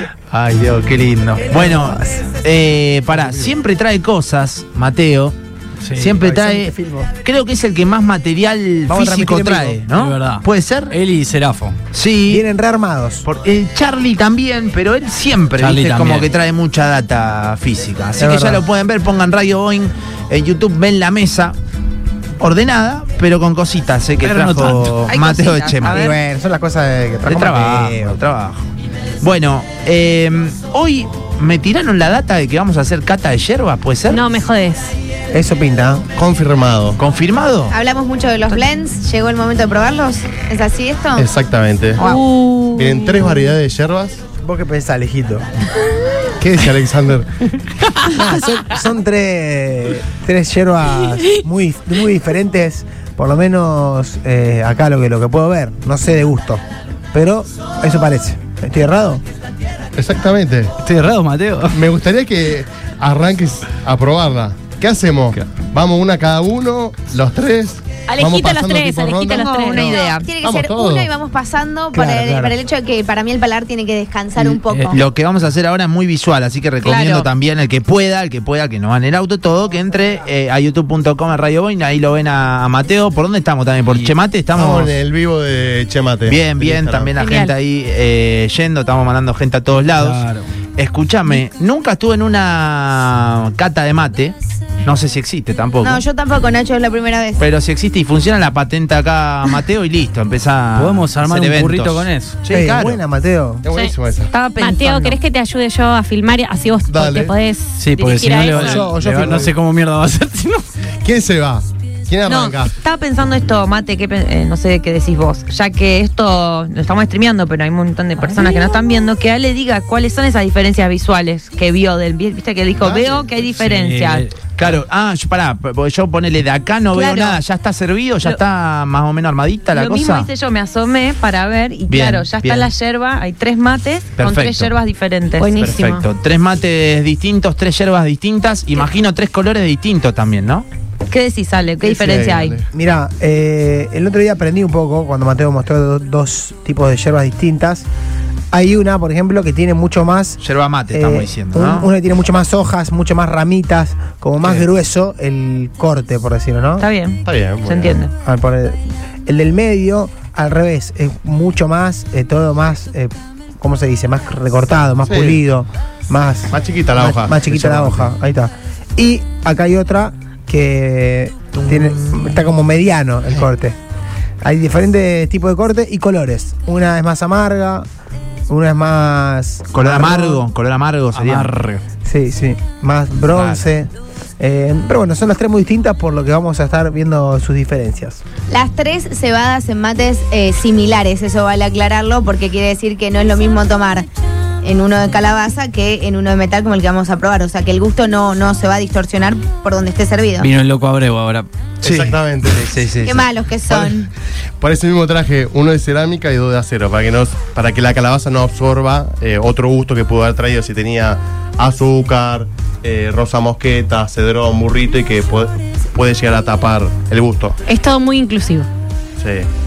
Ay, Dios, qué lindo. Bueno, eh, pará, siempre trae cosas, Mateo. siempre trae. filmo. Creo que es el que más material Vamos a físico transmitir en trae, vivo. ¿no? Es verdad. ¿Puede ser? Él y Serafo. Sí. Vienen rearmados. Por- eh, Charlie también, pero él siempre Charlie ¿viste? también. como que trae mucha data física. Así Es que ya verdad. lo pueden ver, pongan Radio Boeing en YouTube, ven la mesa ordenada, pero con cositas eh, que Pero no trajo tanto. Hay Mateo de cositas, Chema. a ver. Y bueno, son las cosas de que De trajo trabajo, Mateo. trabajo. Bueno, eh, hoy me tiraron la data de que vamos a hacer cata de hierbas, ¿puede ser? No me jodés. Eso pinta. ¿eh? Confirmado. ¿Confirmado? Hablamos mucho de los blends, llegó el momento de probarlos. ¿Es así esto? Exactamente. Uh. En tres variedades de hierbas. ¿Vos qué pensás, Alejito? ¿Qué dice Alexander? Ah, son, son tres, tres hierbas muy, muy diferentes, por lo menos eh, acá lo que, lo que puedo ver. No sé de gusto, pero eso parece. ¿Estoy errado? Exactamente. Estoy errado, Mateo. Me gustaría que arranques a probarla. ¿Qué hacemos? ¿Qué? Vamos una cada uno, los tres. Alejito, vamos los pasando tres, tipo Alejito, ronda. los tres. Tengo una No. idea. Tiene que Vamos ser todos. una y vamos pasando Claro, para, el, claro. para el hecho de que para mí el palar tiene que descansar un poco. Lo que vamos a hacer ahora es muy visual, así que recomiendo Claro. también el que pueda, el que pueda, que no va en el auto, todo, que entre eh, a youtube.com a Radio Boeing, ahí lo ven a, a Mateo. ¿Por dónde estamos también? ¿Por Y- Chemate? Estamos Estamos en el vivo de Chemate. bien, bien, también la Genial. gente ahí eh, yendo, estamos mandando gente a todos lados. Claro. Escúchame, nunca estuve en una cata de mate, no sé si existe tampoco. No, yo tampoco, Nacho, es la primera vez. Pero si existe y funciona la patente acá, Mateo, y listo, empezá. Podemos a armar hacer un eventos. burrito con eso. Sí, Eh, claro. Buena, Mateo. Es buenísima esa. Estaba Mateo, ¿querés que te ayude yo a filmar? Así vos Dale. te podés. Sí, porque si dirigir no a le eso. va- Yo- yo le va- firmo. No sé cómo mierda va a ser si no. ¿Quién se va? ¿Quién No, arranca? estaba pensando esto, Mate, que, pe- eh, no sé qué decís vos, ya que esto lo estamos streameando, pero hay un montón de personas que no están viendo, que Ale diga cuáles son esas diferencias visuales que vio del vi- viste que dijo, Dale. veo que hay diferencias. Sí, Claro, ah, yo, pará, porque yo ponele de acá no Claro. veo nada, ya está servido, ya Lo- está más o menos armadita la lo cosa. mismo hice yo, me asomé para ver y Bien, claro, ya bien. está la yerba, hay tres mates con Perfecto. tres yerbas diferentes. Buenísimo. Perfecto, tres mates distintos, tres hierbas distintas, imagino tres colores distintos también, ¿no? ¿Qué decís, Ale? ¿Qué Sí, diferencia ahí, hay? dale. Mira, eh, el otro día aprendí un poco cuando Mateo mostró do- dos tipos de hierbas distintas. Hay una, por ejemplo, que tiene mucho más. Yerba mate, eh, estamos diciendo, un- ¿no? Una que tiene mucho más hojas, mucho más ramitas, como más Sí. grueso el corte, por decirlo, ¿no? Está bien, Está bien, bueno. se entiende. Al poner- el del medio, al revés, es mucho más, eh, todo más, eh, ¿cómo se dice? Más recortado, más Sí. pulido, más, Más chiquita la más- hoja. Más chiquita la hoja, ahí está. Y acá hay otra que tiene, está como mediano el corte. Hay diferentes tipos de cortes y colores. Una es más amarga, una es más... Color marrón. amargo, color amargo sería. Amarre. Sí, sí, más bronce. Eh, pero bueno, son las tres muy distintas por lo que vamos a estar viendo sus diferencias. Las tres cebadas en mates eh, similares, eso vale aclararlo porque quiere decir que no es lo mismo tomar en uno de calabaza que en uno de metal como el que vamos a probar. O sea que el gusto no, no se va a distorsionar por donde esté servido. Vino el loco Abreu ahora. Sí. Exactamente. Sí, sí, Qué sí. malos que son. Por ese mismo traje, uno de cerámica y dos de acero, para que, no, para que la calabaza no absorba eh, otro gusto que pudo haber traído si tenía azúcar, eh, rosa mosqueta, cedrón, burrito y que puede, puede llegar a tapar el gusto. Es todo muy inclusivo. Sí.